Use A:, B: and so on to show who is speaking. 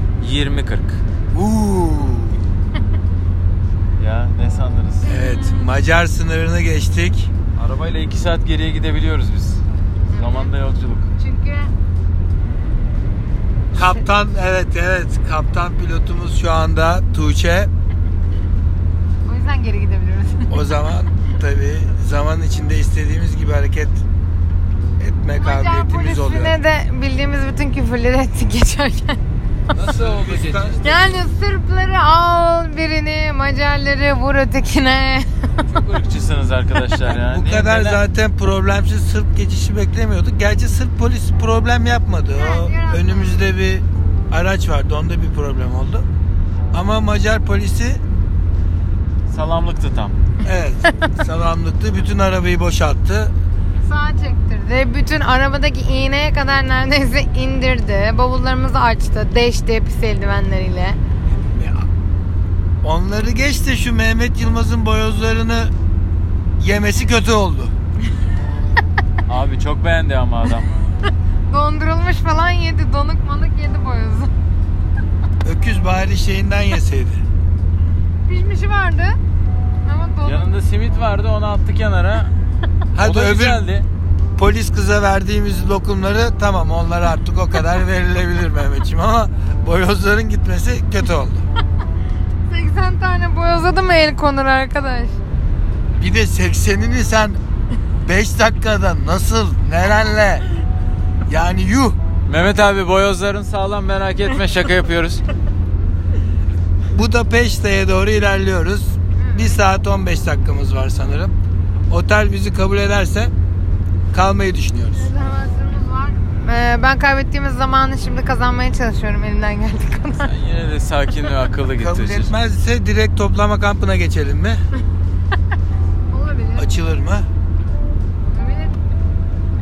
A: 20.40.
B: Uuu.
A: Ya ne sandınız?
B: Evet Macar sınırını geçtik.
A: Arabayla 2 saat geriye gidebiliyoruz biz. Zamanda yolculuk.
C: Çünkü
B: Kaptan evet evet kaptan pilotumuz şu anda Tuğçe.
C: o yüzden geri gidebiliyoruz.
B: O zaman tabi zaman içinde istediğimiz gibi hareket etme
C: Macar
B: kabiliyetimiz oluyor.
C: polisine de bildiğimiz bütün küfürleri ettik geçerken.
B: Nasıl o
C: Yani Sırpları al birini, Macarları vur ötekine.
A: Çok ırkçısınız arkadaşlar ya.
B: Bu
A: Ne-
B: kadar
A: neler-
B: zaten problemsiz Sırp geçişi beklemiyorduk. Gerçi Sırp polis problem yapmadı. O
C: Evet, yaratmadı.
B: önümüzde bir araç vardı. Onda bir problem oldu. Ama Macar polisi
A: Salamlıktı tam.
B: evet salamlıktı. Bütün arabayı boşalttı.
C: Sağa çektirdi. Bütün arabadaki iğneye kadar neredeyse indirdi. Bavullarımızı açtı. Deşti pis eldivenleriyle.
B: Ya, Onları geç de şu Mehmet Yılmaz'ın boyozlarını yemesi kötü oldu.
A: Abi çok beğendi ama adam.
C: Dondurulmuş falan yedi. Donuk manık yedi boyozu.
B: Öküz bari şeyinden yeseydi.
C: Pişmişi vardı. Ama donuk.
A: Yanında simit vardı onu attı kenara. o
B: Hadi
A: da
B: öbür
A: güzeldi.
B: polis kıza verdiğimiz lokumları tamam onlar artık o kadar verilebilir Mehmetciğim ama boyozların gitmesi kötü oldu.
C: 80 tane boyoza da mı el konur arkadaş?
B: Bir de 80'ini sen 5 dakikada nasıl nerenle yani yuh
A: Mehmet abi boyozların sağlam merak etme şaka yapıyoruz.
B: Bu da Peşte'ye doğru ilerliyoruz. 1 saat 15 dakikamız var sanırım. Otel bizi kabul ederse kalmayı düşünüyoruz.
C: Rezervasyonumuz var. Ee, ben kaybettiğimiz zamanı şimdi kazanmaya çalışıyorum elimden geldiği kadar.
A: Sen yine de sakin ve akıllı git.
B: Kabul
A: Recep.
B: etmezse direkt toplama kampına geçelim mi?
C: Olabilir.
B: Açılır mı?
C: Olabilir.